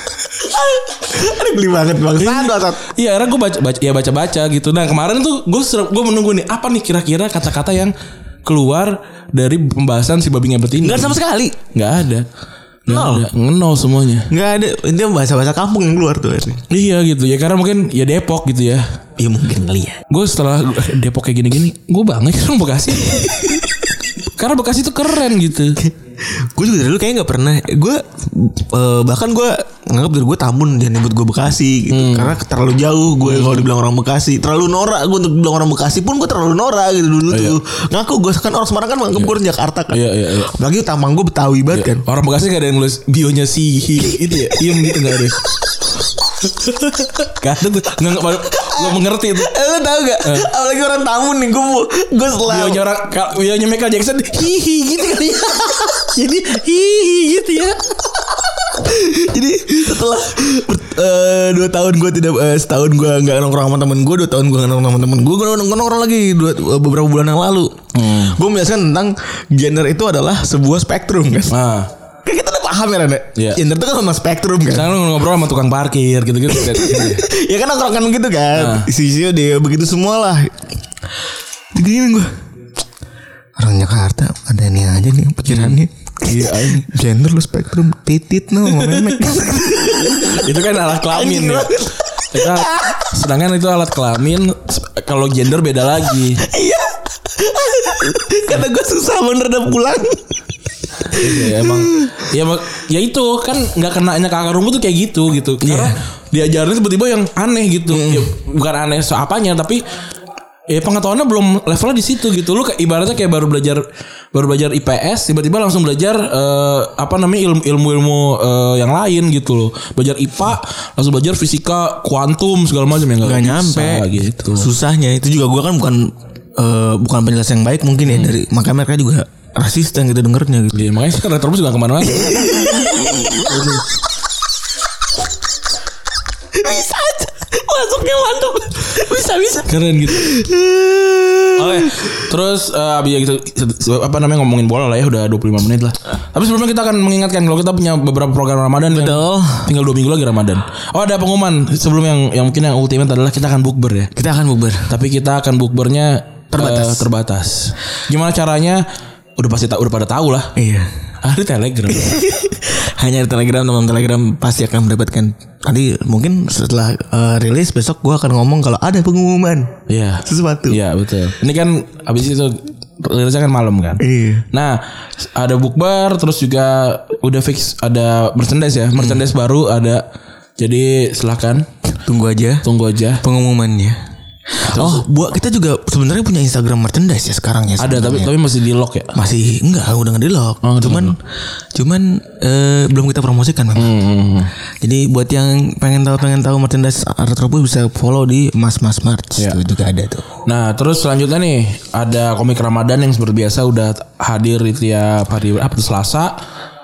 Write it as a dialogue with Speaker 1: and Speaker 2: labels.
Speaker 1: Ada geli banget bang. Sadar,
Speaker 2: Iya, akhirnya gue baca, baca ya baca baca gitu. Nah kemarin tuh gue gue menunggu nih apa nih kira-kira kata-kata yang keluar dari pembahasan si babi ngepet ini.
Speaker 1: Enggak sama sekali.
Speaker 2: Nggak ada. Nggak
Speaker 1: Nol.
Speaker 2: ada. Ngenol semuanya.
Speaker 1: Enggak ada. Ini bahasa-bahasa kampung yang keluar tuh. akhirnya.
Speaker 2: Iya gitu ya karena mungkin ya Depok gitu ya. eh,
Speaker 1: Iya mungkin kali ya.
Speaker 2: Gue setelah Depok kayak gini-gini, gue banget orang Bekasi. Ka- Karena Bekasi tuh keren gitu.
Speaker 1: gue juga dari dulu kayaknya nggak pernah gue eh, bahkan gue nganggap dari gue Tambun jangan nyebut gue Bekasi gitu
Speaker 2: Hmm.
Speaker 1: karena terlalu jauh gue kalau dibilang orang Bekasi terlalu norak gue untuk bilang orang Bekasi pun gue terlalu norak gitu dulu
Speaker 2: Iya.
Speaker 1: tuh ngaku gue kan orang Semarang kan menganggap gue orang Jakarta kan
Speaker 2: Iya, iya, iya.
Speaker 1: apalagi tamang gue Betawi banget kan
Speaker 2: Orang Bekasi gak ada yang nulis bionya si itu ya. Iem gitu gak ada. Gak ada tuh. Nggak- nggak- nggak mengerti itu.
Speaker 1: eh, lo tau gak apalagi orang Tambun nih gue gue selalu
Speaker 2: Bionya orang ka- bionya Michael Jackson hihi gitu kali ya. Jadi hihi gitu ya.
Speaker 1: Jadi setelah ber- eh, dua tahun gue tidak eh, setahun gue nggak nongkrong sama temen gue dua tahun gue nggak nongkrong sama temen gue gue nongkrong, nongkrong lagi dua, eh, beberapa bulan yang lalu gue menjelaskan tentang gender itu adalah sebuah spektrum kan
Speaker 2: Nah,
Speaker 1: Kayak kita udah paham ya Rene
Speaker 2: Iya.
Speaker 1: gender itu kan sama spektrum kan
Speaker 2: sekarang lu ngobrol sama tukang parkir gitu-gitu. kayak gitu ya.
Speaker 1: ya kan nongkrongan gitu kan
Speaker 2: Nah.
Speaker 1: isi-isinya dia begitu semua lah diginin gue orang Jakarta ada ini aja nih pikirannya
Speaker 2: Iya, anjing.
Speaker 1: gender lu spektrum titit no sama memek
Speaker 2: itu kan alat kelamin
Speaker 1: Anjing
Speaker 2: ya.
Speaker 1: banget.
Speaker 2: Kita, sedangkan itu alat kelamin sp- kalau gender beda lagi.
Speaker 1: Iya. Kata gue susah bener udah pulang.
Speaker 2: ya, emang ya emang- ya itu kan nggak kenanya ke akar rumput tuh kayak gitu gitu karena diajarin tiba-tiba yang aneh gitu Ya, bukan aneh soapanya tapi ya pengetahuannya belum levelnya di situ gitu lu kayak ibaratnya kayak baru belajar baru belajar IPS tiba-tiba langsung belajar eh, apa namanya ilmu ilmu ilmu yang lain gitu loh belajar IPA langsung belajar fisika kuantum segala macam ya
Speaker 1: Gak
Speaker 2: bisa
Speaker 1: nyampe
Speaker 2: gitu
Speaker 1: Oh. Susahnya itu juga gue kan bukan eh, bukan penjelasan yang baik mungkin ya dari makanya mereka juga rasis yang kita dengernya gitu.
Speaker 2: Iya, makanya sih kan retrobus juga kemana-mana
Speaker 1: Bisa aja. Masuknya mantap. Bisa bisa.
Speaker 2: keren gitu Oke, terus eh, abis ya gitu se- apa namanya ngomongin bola lah ya udah 25 menit lah. Tapi sebelumnya kita akan mengingatkan kalau kita punya beberapa program Ramadan yang
Speaker 1: Betul.
Speaker 2: tinggal dua minggu lagi Ramadan. Oh ada pengumuman sebelum yang yang mungkin yang ultimate adalah kita akan bukber ya.
Speaker 1: Kita akan bubar.
Speaker 2: Tapi kita akan bukbernya
Speaker 1: Terbatas.
Speaker 2: eh, terbatas. Gimana caranya? Udah pasti tak udah pada tahu lah.
Speaker 1: Iya.
Speaker 2: Ada Telegram.
Speaker 1: Hanya di Telegram teman Telegram pasti akan mendapatkan tadi mungkin setelah eh, rilis besok gue akan ngomong kalau ada pengumuman
Speaker 2: Iya.
Speaker 1: sesuatu.
Speaker 2: Iya betul. Ini kan abis itu rilisnya kan malam kan.
Speaker 1: Iya.
Speaker 2: Nah ada bukber terus juga udah fix ada merchandise ya merchandise
Speaker 1: Hmm.
Speaker 2: baru ada. Jadi silahkan
Speaker 1: Tunggu aja.
Speaker 2: tunggu aja.
Speaker 1: pengumumannya. oh, buat kita juga sebenarnya punya Instagram merchandise ya sekarang ya.
Speaker 2: Ada tapi
Speaker 1: sebenarnya.
Speaker 2: tapi masih di lock ya.
Speaker 1: masih enggak udah nggak di lock.
Speaker 2: Oh, udah
Speaker 1: cuman cuman eh, belum kita promosikan memang.
Speaker 2: Hmm,
Speaker 1: Jadi buat yang pengen tahu pengen tahu merchandise Retropus bisa follow di Mas Mas Merch
Speaker 2: Iya.
Speaker 1: itu juga ada tuh.
Speaker 2: Nah terus selanjutnya nih ada komik Ramadan yang seperti biasa udah hadir di tiap hari apa tuh Selasa.